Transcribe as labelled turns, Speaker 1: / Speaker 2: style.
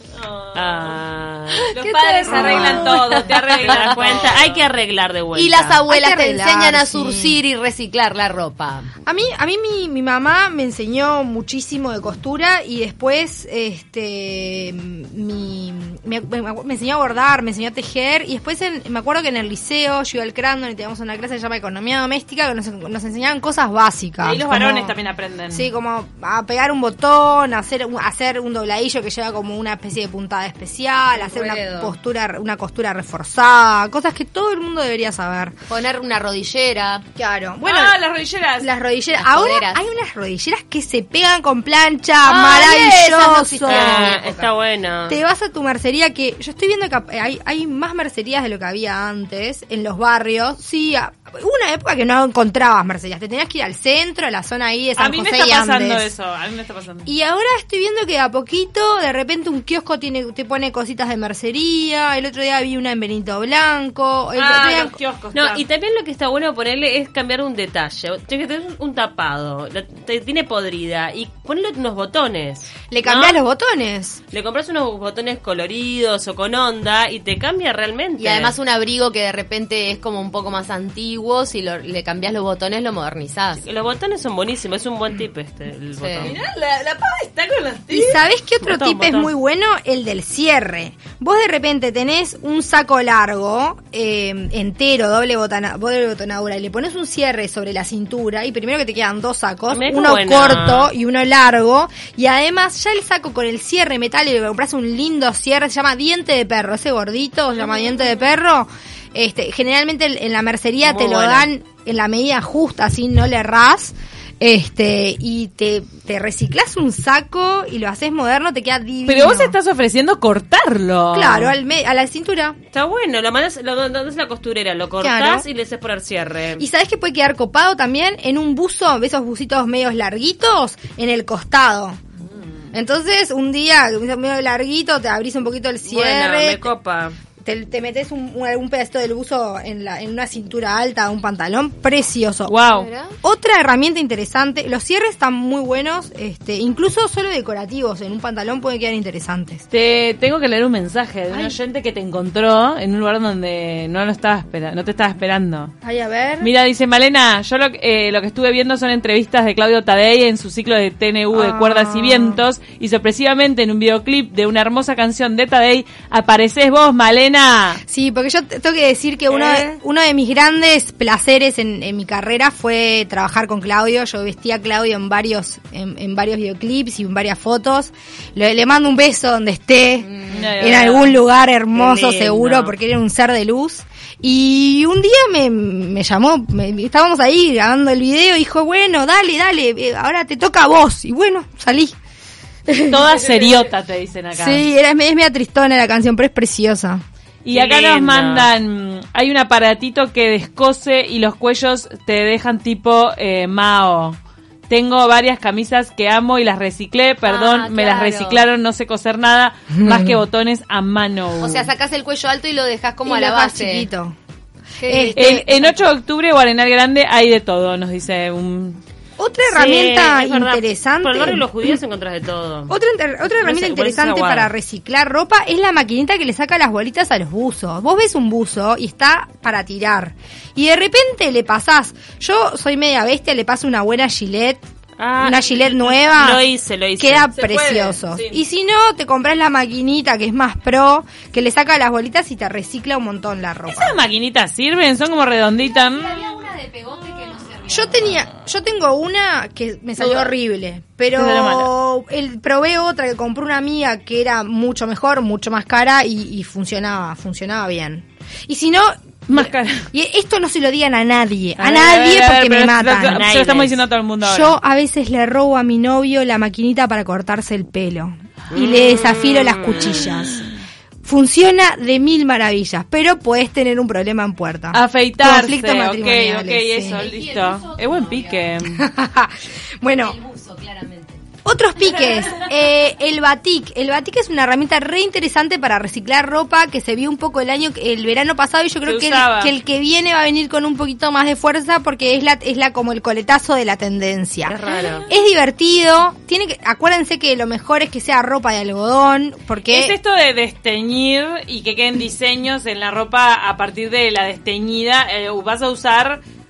Speaker 1: Ah.
Speaker 2: Los
Speaker 3: Qué
Speaker 2: padres
Speaker 3: ternura.
Speaker 2: arreglan todo, te
Speaker 1: Te
Speaker 2: arreglan
Speaker 1: das cuenta, hay que arreglar de vuelta. Ah,
Speaker 3: Y las abuelas
Speaker 4: Hay que
Speaker 3: te
Speaker 4: arreglar,
Speaker 3: enseñan a
Speaker 4: sí.
Speaker 3: surcir y reciclar la ropa.
Speaker 4: A mí, a mí mi, mi mamá me enseñó muchísimo de costura y después este mi, me, me- me enseñó a bordar, me enseñó a tejer y después en- me acuerdo que en el liceo yo iba al Crandon y teníamos una clase que se llama Economía Doméstica que nos, nos enseñaban cosas básicas.
Speaker 2: Y Ah, los
Speaker 4: como-
Speaker 2: varones también aprenden.
Speaker 4: Sí, como a pegar un botón, hacer un, hacer un dobladillo que lleva como una especie de puntada especial, hacer una
Speaker 3: Ruedo.
Speaker 4: postura, una costura reforzada, cosas que todo el mundo debería saber.
Speaker 3: Poner una rodillera.
Speaker 4: Claro. Bueno,
Speaker 2: Bueno, ah, las rodilleras.
Speaker 4: las rodilleras.
Speaker 3: Las
Speaker 4: Ahora
Speaker 3: coderas.
Speaker 4: hay unas rodilleras que se pegan con plancha,
Speaker 3: Ay, esas no
Speaker 4: maravilloso.
Speaker 3: existían en mi
Speaker 1: Ah,
Speaker 3: época.
Speaker 1: está bueno.
Speaker 4: Te vas a tu mercería que yo estoy viendo que ap- hay, hay más mercerías de lo que había antes en los barrios. Sí, a- hubo una época que no encontrabas mercerías, te tenías que ir al centro, a la zona ahí de San
Speaker 2: a mí
Speaker 4: José
Speaker 2: me está
Speaker 4: y
Speaker 2: pasando
Speaker 4: Andes.
Speaker 2: eso. A mí me está pasando.
Speaker 4: Y ahora estoy viendo que de a poquito, de repente un kiosco tiene te pone cositas de mercería, el otro día vi una en Benito Blanco, el otro
Speaker 2: ah,
Speaker 4: día-
Speaker 2: los kioscos.
Speaker 1: No,
Speaker 2: claro.
Speaker 1: y también lo que está bueno ponerle es cambiar un detalle. Tiene que tener un tapado, la- te- tiene podrida y ponerle unos botones.
Speaker 4: le cambiás
Speaker 1: ¿no?
Speaker 4: los botones.
Speaker 1: Le compras unos botones coloridos o con onda y te cambia realmente.
Speaker 3: Y además un abrigo que de repente es como un poco más antiguo, si lo- le cambias los botones lo modernizás.
Speaker 1: Los botones son buenísimos, es un buen tip este, el botón.
Speaker 3: Mirá,
Speaker 2: La, la pava está con las
Speaker 4: ¿Y sabés qué otro
Speaker 1: Botón,
Speaker 4: tip es
Speaker 1: botón.
Speaker 4: muy bueno? El del cierre. Vos de repente tenés un saco largo, eh, entero, doble, botana, doble botonadura, y le pones un cierre sobre la cintura, y primero que te quedan dos sacos,
Speaker 1: Mirá qué
Speaker 4: uno
Speaker 1: buena.
Speaker 4: corto y uno largo, y además ya el saco con el cierre metálico, le compras un lindo cierre, se llama diente de perro, ese gordito se llama diente de perro. Este, generalmente en en la mercería
Speaker 1: Muy
Speaker 4: te lo
Speaker 1: bueno.
Speaker 4: dan en la medida justa, así no le errás. Este, y te, te reciclas un saco y lo haces moderno, te queda divino.
Speaker 2: Pero vos estás ofreciendo cortarlo.
Speaker 4: Claro, al me- a la cintura.
Speaker 1: Está bueno, lo mandas, lo mandas a la costurera, lo cortás
Speaker 4: Claro.
Speaker 1: y le haces poner cierre.
Speaker 4: Y sabés que puede quedar copado también en un buzo, esos bucitos medios larguitos, en el costado. Entonces, un día, medio larguito, te abrís un poquito el cierre.
Speaker 1: Bueno, me copa.
Speaker 4: te, te metes un, un- algún pedacito del buzo en, la, en una cintura alta, un pantalón precioso.
Speaker 2: Wow.
Speaker 3: ¿Verdad?
Speaker 4: Otra herramienta interesante, los cierres están muy buenos, este, incluso solo decorativos en un pantalón pueden quedar interesantes.
Speaker 2: Te tengo que leer un mensaje de un
Speaker 4: Ay.
Speaker 2: oyente que te encontró en un lugar donde no lo estaba espera- no te estaba esperando.
Speaker 4: Ay, a ver.
Speaker 2: Mira, dice Malena, yo lo, eh, lo que estuve viendo son entrevistas de Claudio Tadei en su ciclo de TNU de
Speaker 4: Ah.
Speaker 2: Cuerdas y Vientos y sorpresivamente en un videoclip de una hermosa canción de Tadei apareces vos, Malena.
Speaker 4: Sí, porque yo te- tengo que decir que uno,
Speaker 1: ¿Eh?
Speaker 4: de, uno de mis grandes placeres en, en mi carrera fue trabajar con Claudio. Yo vestía a Claudio en varios, en, en varios videoclips y en varias fotos. Le, le mando un beso donde esté.
Speaker 1: Mm.
Speaker 4: en algún lugar hermoso
Speaker 1: Qué lindo.
Speaker 4: seguro porque era un ser de luz y un día me, me llamó me- estábamos ahí grabando el video y dijo bueno dale dale eh, ahora te toca a vos y bueno salí
Speaker 2: Toda seriota te dicen acá.
Speaker 4: sí era, es media tristona la canción pero es preciosa
Speaker 2: Y
Speaker 1: Qué
Speaker 2: acá nos
Speaker 1: lindo.
Speaker 2: mandan, mm, hay un aparatito que descose y los cuellos te dejan tipo eh, Mao. Tengo varias camisas que amo y las reciclé, perdón,
Speaker 3: Ah,
Speaker 2: me las
Speaker 3: claro.
Speaker 2: reciclaron, no sé coser nada, más que botones a mano.
Speaker 3: O sea, sacás el cuello alto Mm. y lo Eh, dejás como
Speaker 4: Y
Speaker 3: a la
Speaker 4: lo más
Speaker 3: base.
Speaker 4: chiquito
Speaker 3: Qué
Speaker 4: Este,
Speaker 2: en, en 8 de octubre o Arenal Grande hay de todo, nos dice un...
Speaker 4: otra
Speaker 1: Sí,
Speaker 4: herramienta
Speaker 1: es verdad.
Speaker 4: interesante
Speaker 1: Por el barrio de los judíos encontrás de todo.
Speaker 4: Otra, inter- otra herramienta
Speaker 1: sé, parece
Speaker 4: interesante
Speaker 1: aguada.
Speaker 4: para reciclar ropa es la maquinita que le saca las bolitas a los buzos. Vos ves un buzo y está para tirar. Y de repente le pasás. Yo soy media bestia, le paso una buena gilet.
Speaker 1: Ah,
Speaker 4: una gilet nueva.
Speaker 1: lo hice, lo hice.
Speaker 4: Queda
Speaker 1: Se puede,
Speaker 4: precioso.
Speaker 1: sí.
Speaker 4: Y si no, te compras la maquinita que es más pro, que le saca las bolitas y te recicla un montón la ropa.
Speaker 2: ¿Esas maquinitas sirven? Son como redonditas. mm.
Speaker 3: una de pegote que no servía.
Speaker 4: Yo tenía, yo tengo una que me salió
Speaker 2: No.
Speaker 4: horrible,
Speaker 2: Esa era
Speaker 4: pero el, probé otra que compró una amiga que era mucho mejor, mucho más cara y, y funcionaba, funcionaba bien. Y si no,
Speaker 2: Más cara.
Speaker 4: y esto no se lo digan a nadie, a,
Speaker 2: ver,
Speaker 4: nadie
Speaker 2: ver, a ver,
Speaker 4: porque
Speaker 2: pero
Speaker 4: me
Speaker 2: esto- esto-
Speaker 4: matan.
Speaker 1: Nadie
Speaker 2: Se lo estamos
Speaker 1: les-
Speaker 2: diciendo a todo el mundo ahora.
Speaker 4: Yo a veces le robo a mi novio la maquinita para cortarse el pelo y le
Speaker 2: Mm.
Speaker 4: desafilo las cuchillas. Funciona de mil maravillas, pero puedes tener un problema en puerta.
Speaker 2: Afeitarse,
Speaker 4: Conflictos
Speaker 2: ok, ok,
Speaker 4: matrimoniales, sí.
Speaker 2: eso, listo. Es buen pique.
Speaker 4: bueno,
Speaker 3: Buzo, claramente.
Speaker 4: otros piques. Eh, el batik. El batik es una herramienta re interesante para reciclar ropa que se vio un poco el año, el verano pasado y yo creo
Speaker 2: Se
Speaker 4: que el,
Speaker 2: usaba.
Speaker 4: que el que viene va a venir con un poquito más de fuerza porque es la, es la como el coletazo de la tendencia.
Speaker 1: Es raro.
Speaker 4: Es divertido, tiene que, acuérdense que lo mejor es que sea ropa de algodón, porque
Speaker 2: Es esto de desteñir y que queden diseños en la ropa a partir de la desteñida. eh, vas a usar